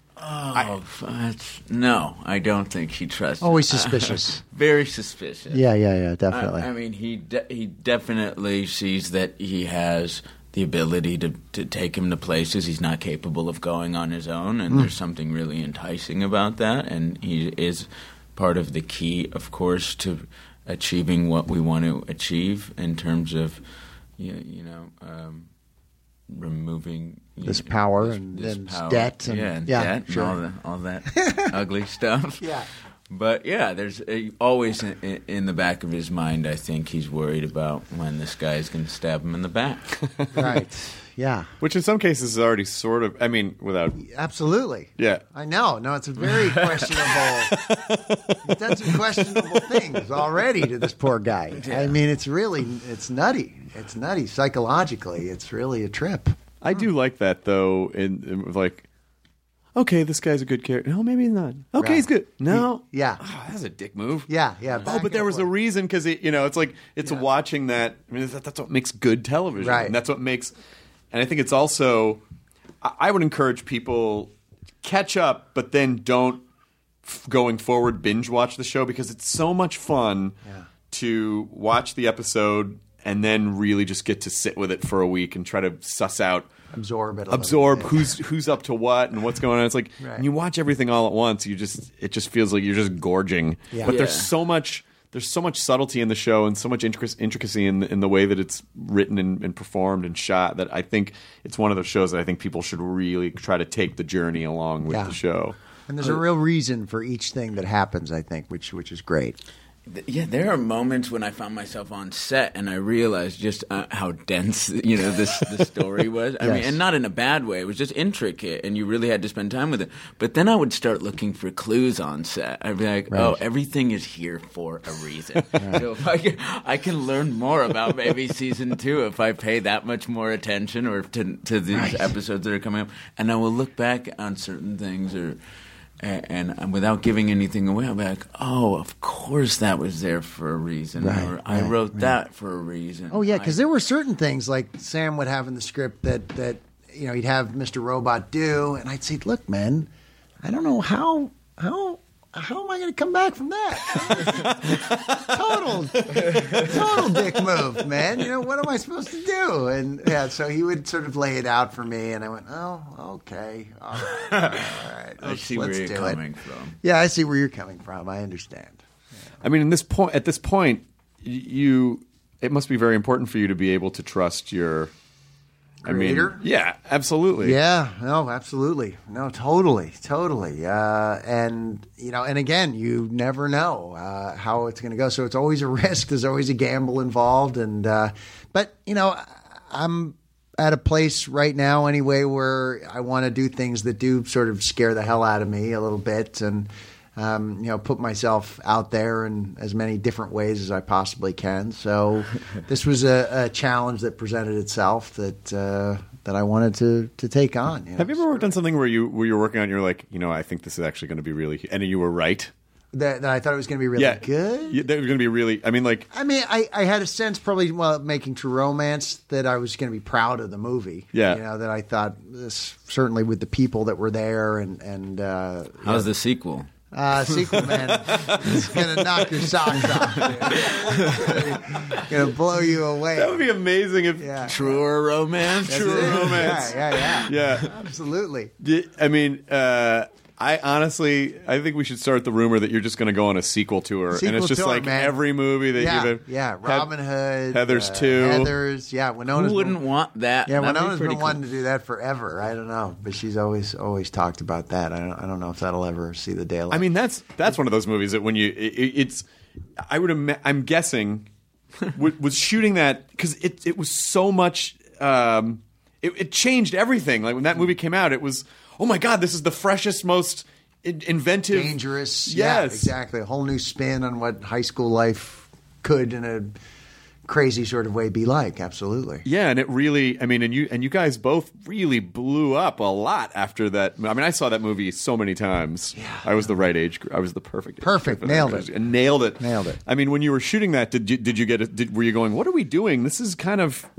Oh, that's, no, I don't think he trusts. Always Oh, suspicious. Very suspicious. yeah, yeah, yeah. I- Definitely. I, mean, he de- he definitely sees that he has the ability to, to take him to places he's not capable of going on his own, Hmm. and there's something really enticing about that. And he is part of the key, of course, to achieving what we want to achieve in terms of you, you know um, removing. you This know, power and- and debt and- yeah, and yeah, debt sure. and all, the, all that ugly stuff. Yeah. But yeah, there's uh, always in- in, in the back of his mind. I think he's worried about when this guy is going to stab him in the back. right. Yeah. Which in some cases is already sort of. I mean, without Absolutely. Yeah. I know. No, it's a very questionable. He's done some questionable things already to this poor guy. I mean, it's really, it's nutty. It's nutty psychologically. It's really a trip. I do like that though. In, in like, okay, this guy's a good character. No, maybe not. Okay, Right. he's good. No, Yeah. oh, that's a dick move. Yeah, yeah. Oh, back but there and was a forth. reason because you know it's like it's watching that. I mean, that, that's what makes good television, Right. And that's what makes. And I think it's also. I, I would encourage people catch up, but then don't f- going forward binge watch the show because it's so much fun to watch the episode and then really just get to sit with it for a week and try to suss out absorb it. a little absorb bit. who's who's up to what and what's going on. It's like Right. when you watch everything all at once. You just it just feels like you're just gorging. Yeah. But there's Yeah. so much there's so much subtlety in the show and so much intric- intricacy in the, in the way that it's written and, and performed and shot that I think it's one of those shows that I think people should really try to take the journey along with Yeah. the show. And there's a real reason for each thing that happens, I think, which which is great. th- yeah, there are moments when I found myself on set and I realized just uh, how dense you know this the story was. I mean, Yes. and not in a bad way. It was just intricate, and you really had to spend time with it. But then I would start looking for clues on set. I'd be like, Right. "Oh, everything is here for a reason." Right. So if I can, I can learn more about maybe season two if I pay that much more attention or to to these Right. episodes that are coming up, and I will look back on certain things or. a- And, and without giving anything away, I'll be like, "Oh, of course that was there for a reason. Right, or I right, wrote right. that for a reason." Oh yeah, because there were certain things like Sam would have in the script that that you know he'd have Mr. Robot do, and I'd say, "Look, man, I don't know how how." How am I going to come back from that? total, total dick move, man. You know what am I supposed to do? And yeah, so he would sort of lay it out for me, and I went, "Oh, okay, all right, all right, I see let's where you're do coming it." from. Yeah, I see where you're coming from. I understand. I mean, in this point, at this point, y- you it must be very important for you to be able to trust your I Creator? mean, yeah, absolutely. Yeah, no, absolutely. No, totally, totally. Uh, and, you know, and again, you never know uh, how it's going to go. So it's always a risk. There's always a gamble involved. And, uh, but, you know, I- I'm at a place right now anyway where I want to do things that do sort of scare the hell out of me a little bit and, um, you know, put myself out there in as many different ways as I possibly can. So this was a, a challenge that presented itself that uh, that I wanted to to take on. You know? Have you ever worked on something where you where you're working on, you're like, you know, I think this is actually going to be really, hu-" and you were right. that, that I thought it was going to be really yeah, good. Yeah, they're going to be really. I mean, like, I mean, I, I had a sense probably while making True Romance that I was going to be proud of the movie. Yeah. you know that I thought this certainly with the people that were there and and uh, How's the sequel? Uh, sequel man is gonna knock your socks off. dude. gonna blow you away. That would be amazing if truer romance, truer romance. Yeah, yeah, yeah. yeah. Absolutely. D- I mean, uh, I honestly, I think we should start the rumor that you're just going to go on a sequel tour, and Sequel it's just tour, like man. every movie that yeah, you've yeah, Heath- Robin Hood, Heather's uh, two. Heather's, yeah, Winona's Who wouldn't want that? Yeah, That'd be Winona's been pretty wanting to do that forever. I don't know, but she's always always talked about that. I don't, I don't know if that'll ever see the daylight. I mean, that's that's one of those movies that when you it, it- it's, I would ima- I'm guessing was, was shooting that because it it was so much. Um, it, it changed everything. Like when that movie came out, it was oh my god, this is the freshest, most in- inventive, dangerous. Yeah, Yes, exactly. A whole new spin on what high school life could, in a crazy sort of way, be like. Absolutely. Yeah, and it really I mean and you and you guys both really blew up a lot after that. I mean, I saw that movie so many times. Yeah. I was the right age group. I was the perfect age Perfect. group for that Nailed movie. it. And nailed it. Nailed it. I mean, when you were shooting that, did you did you get a, did, were you going, "What are we doing? This is kind of